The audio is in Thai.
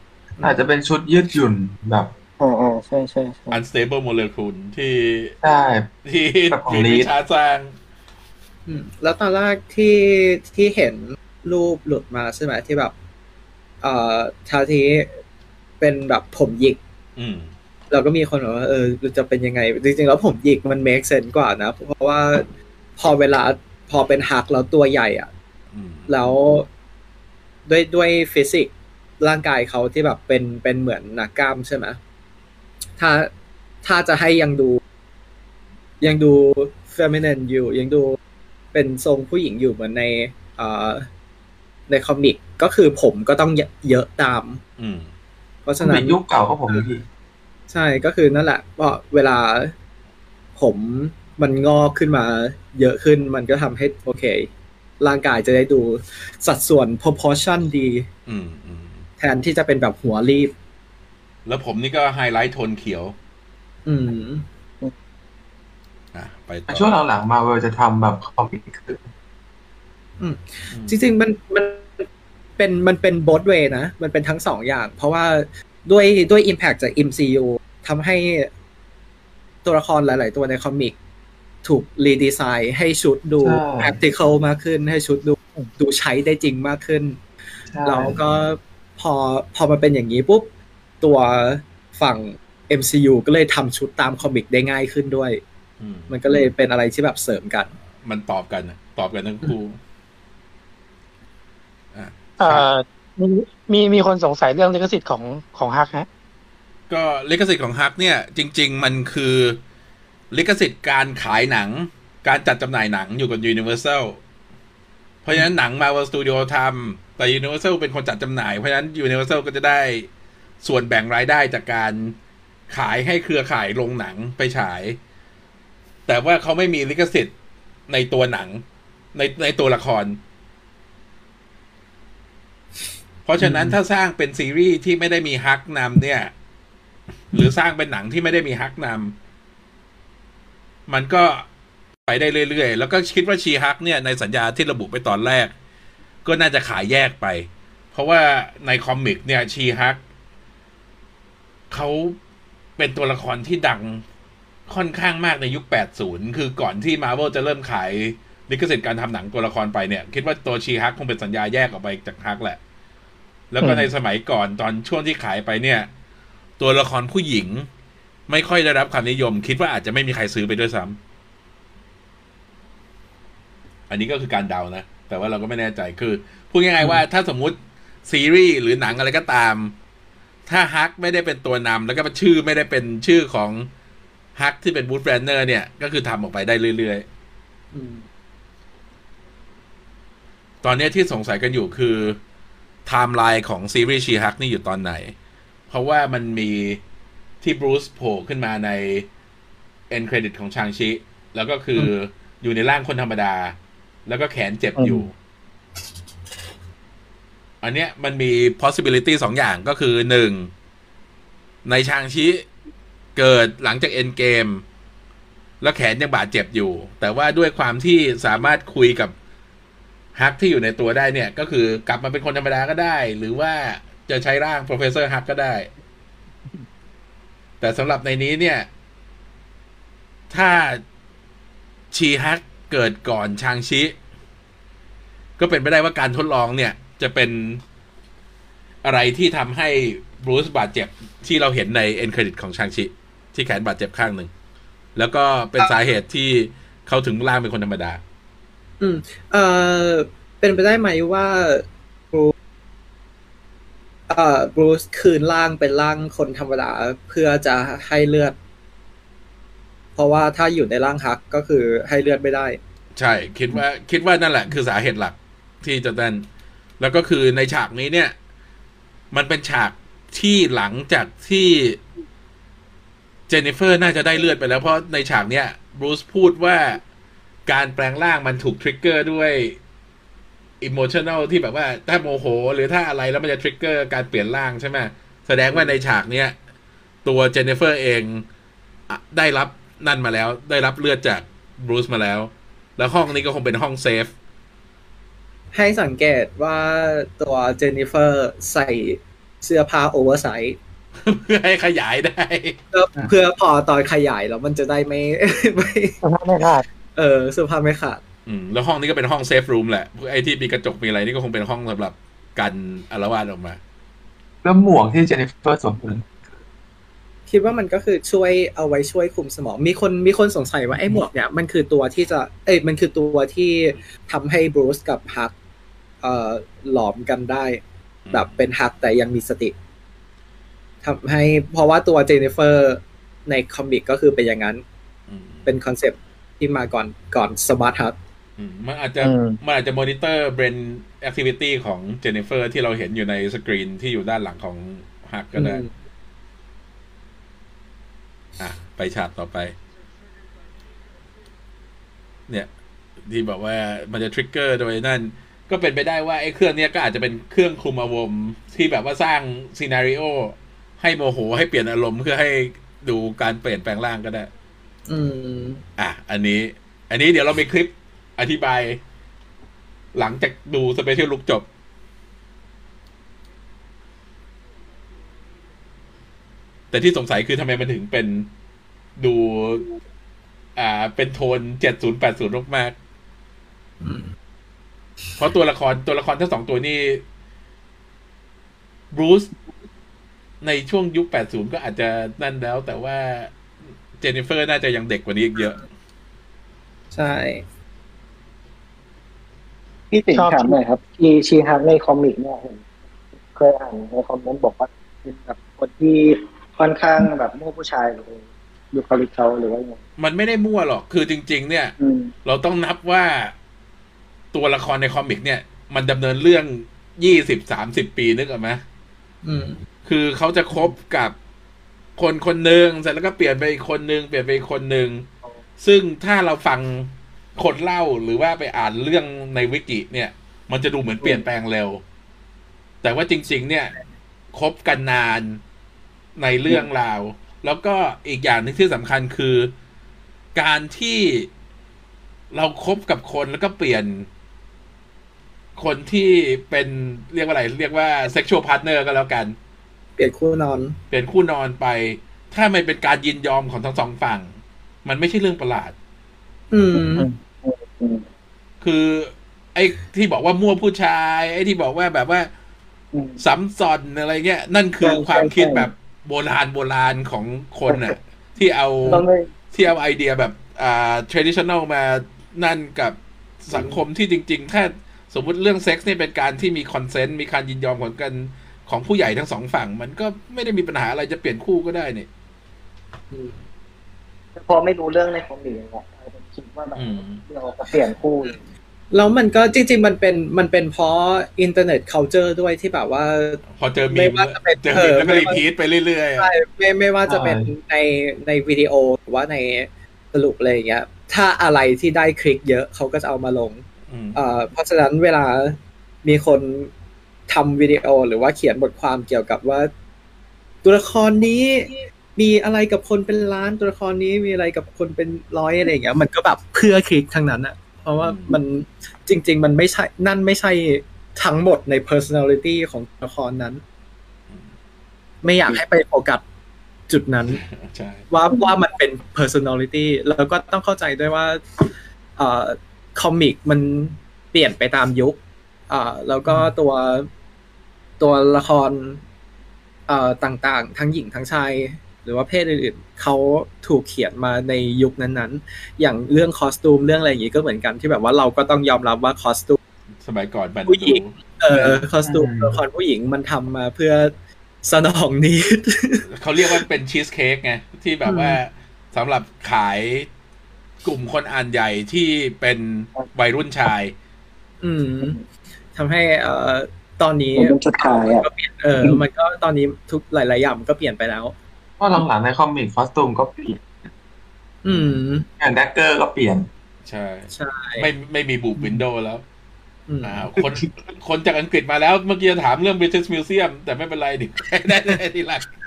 อาจจะเป็นชุดยืดหยุ่นแบบ อ่าอ่าใช่ใช่ใช่ อันสเตเบิลโมเลกุลที่ ใช่ ที่ แบบของ มีวิชาสร้าง อืมแล้วตอนแรกที่ที่เห็นรูปหลุดมาใช่ไหมที่แบบ เอ่อชาทีเป็นแบบผมหยิก อืม เราก็มีคนบอกว่าเออจะเป็นยังไง จริงๆ แล้วผมหยิกมัน make sense กว่านะ เพราะว่าพอเวลาพอเป็นหักแล้วตัวใหญ่อะ อืม แล้วด้วยด้วยฟิสิกส์ร่างกายเขาที่แบบเป็นเป็นเหมือนหนักกล้ามใช่ไหมถ้าถ้าจะให้ยังดู ยังดู feminine อยู่ ยังดูเป็นทรงผู้หญิงอยู่เหมือนในเอ่อในคอมิกก็คือผมก็ต้องเยอะตาม อืม เพราะฉะ เป็ นั้น น ยุคเก่าก็ผมอยู่ดี ใช่ก็คือนั่นแหละเพราะเวลาผมมันงอกขึ้นมาเยอะขึ้นมันก็ทำให้โอเค ร่างกายจะได้ดูสัดส่วน proportion ดี อืมอืม แทนที่จะเป็นแบบหัวรีบ แล้วผมนี่ก็ไฮไลท์โทนเขียว อืม อ่ะไปต่ แต่ อ ช่วงหลังๆมาเวลจะทำแบบคอมิกคือ จริงๆมันมันเป็นมันเป็นบทเวนะ มันเป็นทั้งสองอย่าง เพราะว่าด้วยด้วย Impact จาก MCU ทำให้ตัวละครหลาย ๆ ตัวในคอมิก ถูกรีดีไซน์ให้ชุดดู ใช่ practical มากขึ้น ให้ชุดดูดูใช้ได้จริงมากขึ้น ใช่ แล้วก็พอพอมันเป็นอย่างนี้ปุ๊บ ตัวฝั่ง MCU ก็เลยทำชุดตามคอมิกได้ง่ายขึ้นด้วย อืม มันก็เลยเป็นอะไรที่แบบเสริมกัน มันตอบกันนะตอบกันทั้งคู่อ่ะ เอ่อมีมีมีคนสงสัยเรื่องลิขสิทธิ์ของของฮักฮะ ก็ลิขสิทธิ์ของฮักเนี่ย จริง ๆ มันคือลิขสิทธิ์การขายหนัง การจัดจำหน่ายหนังอยู่กับ Universal เพราะฉะนั้นหนัง Marvel Studio ทำแต่ Universal เป็นคนจัดจำหน่าย เพราะฉะนั้น Universal ก็จะได้ส่วนแบ่งรายได้จากการขายให้เครือข่ายโรงหนังไปฉาย แต่ว่าเขาไม่มีลิขสิทธิ์ในตัวหนัง ในในตัวละคร เพราะฉะนั้นถ้าสร้างเป็นซีรีส์ที่ไม่ได้มีฮักนำเนี่ย หรือสร้างเป็นหนังที่ไม่ได้มีฮักนำมันก็ไปได้เรื่อยๆ แล้วก็คิดว่าชีฮักเนี่ยในสัญญาที่ระบุไปตอนแรก ก็น่าจะขายแยกไป เพราะว่าในคอมิกเนี่ยชีฮักเขาเป็นตัวละครที่ดังค่อนข้างมากในยุค 80 คือก่อนที่มา r v เวลจะเริ่มขายลิขสิทธิ์การทำหนังตัวละครไปเนี่ย คิดว่าตัวชีฮักคงเป็นสัญญาแยกออกไปจากฮักแหละ แล้วก็ อืม ในสมัยก่อนตอนช่วงที่ขายไปเนี่ย ตัวละครผู้หญิง ไม่ค่อยได้รับความนิยม คิดว่าอาจจะไม่มีใครซื้อไปด้วยซ้ำ อันนี้ก็คือการเดานะ แต่ว่าเราก็ไม่แน่ใจคือพูดง่ายๆว่าถ้าสมมุติซีรีส์หรือหนังอะไรก็ตาม ถ้าฮักไม่ได้เป็นตัวนำแล้วก็ชื่อไม่ได้เป็นชื่อของฮักที่เป็นบูธแบรนเนอร์เนี่ย ก็คือทำออกไปได้เรื่อย อืม ๆ ตอนเนี้ยที่สงสัยกันอยู่คือไทม์ไลน์ของซีรีส์ชีฮักนี่อยู่ตอนไหน เพราะว่ามันมีที่บรูซโผล่ขึ้นมาในเอ็นเครดิตของชางชิแล้วก็คือออยู่ในร่างคนธรรมดา แล้วก็แขนเจ็บอยู่ อันเนี้ยมันมี possibility สองอย่างก็คือหนึ่งในชางชิเกิดหลังจากเอ็นเกม แล้วแขนยังบาดเจ็บอยู่ แต่ว่าด้วยความที่สามารถคุยกับฮักที่อยู่ในตัวได้เนี่ย ก็คือกลับมาเป็นคนธรรมดาก็ได้ หรือว่าจะใช้ร่าง professor ฮักก็ได้ แต่สำหรับในนี้เนี่ย ถ้าชีฮักเกิดก่อนชางชิ ก็เป็นไปได้ว่าการทดลองเนี่ย จะเป็นอะไรที่ทำให้บรูซบาดเจ็บที่เราเห็นในเอ็นเครดิตของชางชิ ที่แขนบาดเจ็บข้างหนึ่ง แล้วก็เป็นสาเหตุที่เขาถึงล่างเป็นคนธรรมดา อืม เอ่อ เป็นไปได้ไหมว่าครู เอ่อบรูซคืนร่างเป็นร่างคนธรรมดาเพื่อจะให้เลือด เพราะว่าถ้าอยู่ในร่างฮักก็คือให้เลือดไม่ได้ ใช่ คิดว่าคิดว่านั่นแหละคือสาเหตุหลักที่จะนั่นแล้วก็คือในฉากนี้เนี่ย มันเป็นฉากที่หลังจากที่เจนนิเฟอร์น่าจะได้เลือดไปแล้ว เพราะในฉากเนี้ยบรูซพูดว่าการแปลงร่างมันถูกทริกเกอร์ด้วยอิโมชันแนลที่แบบว่าถ้าโมโห หรือถ้าอะไรแล้วมันจะทริกเกอร์การเปลี่ยนร่างใช่ไหมแสดงว่าในฉากเนี้ยตัวเจนนิเฟอร์เองอะได้รับนั่นมาแล้ว ได้รับเลือดจากบรูซมาแล้ว แล้วห้องนี้ก็คงเป็นห้องเซฟ ให้สังเกตว่าตัวเจนนิเฟอร์ใส่เสื้อผ้าโอเวอร์ไซส์ เพื่อ ให้ขยายได้ เพื่อเพื่อพอตอนขยายแล้วมันจะได้ไม่ ไม่ สภาพไม่ขาด เออเสื้อผ้าไม่ขาด อืมแล้วห้องนี้ก็เป็นห้องเซฟรูมแหละไอ้ที่มีกระจกมีอะไรนี่ก็คงเป็นห้องสำหรับกันอารวาสออกมา แล้วหมวกที่เจนนิเฟอร์สวมเป็น คิดว่ามันก็คือช่วยเอาไว้ช่วยคุมสมอง มีคนมีคนสงสัยว่าไอ้หมวกเนี่ยมันคือตัวที่จะ เอ้ยมันคือตัวที่ทำให้บรูซกับฮักเอ่อหลอมกันได้ แบบเป็นฮักแต่ยังมีสติทำให้เพราะว่าตัวเจเนฟเฟอร์ในคอมิกก็คือเป็นอย่างนั้น อืม เป็นคอนเซปต์ที่มาก่อนก่อนสมาร์ทฮัก อืมมันอาจจะ อืม มันอาจจะมอนิเตอร์เบรนแอคทิวิตี้ของเจนนิเฟอร์ที่เราเห็นอยู่ในสกรีนที่อยู่ด้านหลังของฮักก็ได้อ่ะไปฉากต่อไป เนี่ย ที่บอกว่ามันจะทริกเกอร์โดยนั่น ก็เป็นไปได้ว่าไอ้เครื่องเนี้ยก็อาจจะเป็นเครื่องคุมอารมณ์ที่แบบว่าสร้างซีนารีโอให้โมโหให้เปลี่ยนอารมณ์เพื่อให้ดูการเปลี่ยนแปลงร่างก็ได้ อืม อ่ะ อันนี้ อันนี้เดี๋ยวเรามีคลิปอธิบาย หลังจากดูสเปเชียลลุกจบ แต่ที่สงสัยคือทำไมมันถึงเป็นดู อ่า เป็นโทนเจ็ดศูนย์แปดศูนย์มากๆ อืม เพราะตัวละครตัวละครทั้งสองตัวนี่บรูซในช่วงยุคแปดศูนย์ก็อาจจะนั่นแล้ว แต่ว่าเจนนิเฟอร์น่าจะยังเด็กกว่านี้อีกเยอะ ใช่ พี่สิงห์ถามหน่อยครับชีชีฮักในคอมิกเนี่ยเห็นเคยอ่านในคอมเมนต์บอกว่าเป็นแบบคนที่ค่อนข้างแบบมู่ผู้ชายเลยดูคาลิเขาหรือว่ายังไง มันไม่ได้มั่วหรอก คือจริง ๆ เนี่ย อืม เราต้องนับว่าตัวละครในคอมิกเนี่ย มันดำเนินเรื่องยี่สิบสามสิบปีนึกออกไหม อืม คือเขาจะคบกับคนคนหนึ่งเสร็จแล้วก็เปลี่ยนไปอีกคนหนึ่งเปลี่ยนไปอีกคนหนึ่งซึ่งถ้าเราฟังคนเล่าหรือว่าไปอ่านเรื่องในวิกิเนี่ย มันจะดูเหมือนเปลี่ยนแปลงเร็ว แต่ว่าจริง ๆ เนี่ยคบกันนานในเรื่องราว แล้วก็อีกอย่างหนึงที่สำคัญคือการที่เราครบกับคนแล้วก็เปลี่ยน คนที่เป็นเรียกว่าอะไร เรียกว่า sexual partner ก็แล้วกัน เปลี่ยนคู่นอน เปลี่ยนคู่นอนไป ถ้ามันเป็นการยินยอมของทั้งสองฝั่ง มันไม่ใช่เรื่องประหลาด อืม คือไอ้ที่บอกว่ามั่วผู้ชาย ไอ้ที่บอกว่าแบบว่า อืม ซ้ำซ้อนอะไรเงี้ย นั่นคือ ใช่ใช่ ความคิด ใช่ แบบโบราณโบราณของคนน่ะ ที่เอา ต้องเลย ที่เอาไอเดียแบบอ่า traditional มานั่นกับสังคมที่จริง ๆ ถ้าสมมุติเรื่องเซ็กซ์เนี่ยเป็นการที่มีคอนเซนต์มีการยินยอมของกันของผู้ใหญ่ทั้งสองฝั่ง มันก็ไม่ได้มีปัญหาอะไรจะเปลี่ยนคู่ก็ได้เนี่ย พอไม่รู้เรื่องในคอมมิกเนี่ยกลายเป็นคิดว่าแบบ อืม เราจะเปลี่ยนคู่เลย แล้วมันก็จริง ๆ มันเป็นมันเป็นเพราะอินเทอร์เน็ตเคาเจอร์ด้วยที่แบบว่า พอเจอมี ไม่ ม ว่าจะเป็น เจอมีม เออ แล้วก็ ไม่ รี ว่า พีทไปเรื่อยๆอะ ใช่ไม่ไม่ว่าจะเป็นในในวิดีโอหรือว่าในสรุปอะไรอย่างเงี้ย ถ้าอะไรที่ได้คลิกเยอะเขาก็จะเอามาลง อืม เอ่อเพราะฉะนั้นเวลามีคนทำวิดีโอหรือว่าเขียนบทความเกี่ยวกับว่า ตัวละครนี้มีอะไรกับคนเป็นล้านตัวละครนี้มีอะไรกับคนเป็นร้อยอะไรอย่างเงี้ยมันก็แบบเพื่อคลิกทั้งนั้นอะเพราะว่ามันจริง ๆ มันไม่ใช่นั่นไม่ใช่ทั้งหมดใน personality ของตัวละครนั้น ไม่อยากให้ไปโฟกัสจุดนั้น ใช่ ว่าว่ามันเป็น personality แล้วก็ต้องเข้าใจด้วยว่าเอ่อคอมิกมันเปลี่ยนไปตามยุคเอ่อแล้วก็ตัวตัวละครเอ่อต่างๆ ทั้งหญิงทั้งชาย หรือว่าเพศอื่นๆเขาถูกเขียนมาในยุคนั้นๆ อย่างเรื่องคอสตูมเรื่องอะไรอย่างนี้ก็เหมือนกันที่แบบว่าเราก็ต้องยอมรับว่าคอสตูม สมัยก่อนมัน ผู้หญิง ดู เออคอสตูมตัวละครผู้หญิงมันทำมาเพื่อสนองนิด เขาเรียกว่าเป็นชีสเค้กไง ที่แบบว่าสำหรับขายกลุ่มคนอ่านใหญ่ที่เป็นวัยรุ่นชาย อืมทำให้เอ่อตอนนี้ ผมเป็นจุดขายอ่ะ ก็เปลี่ยนเออมันก็ตอนนี้ทุกหลายๆอย่างมันก็เปลี่ยนไปแล้ว เพราะหลังๆในคอมิกคอสตูมก็เปลี่ยน อืม อย่างแดกเกอร์ก็เปลี่ยน ใช่ ใช่ ไม่ไม่มีบูบวินโดว์แล้ว อืม อ่าคนคนจากอังกฤษมาแล้ว เมื่อกี้จะถามเรื่อง British Museum แต่ไม่เป็นไรดิ ได้ได้ทีหลัง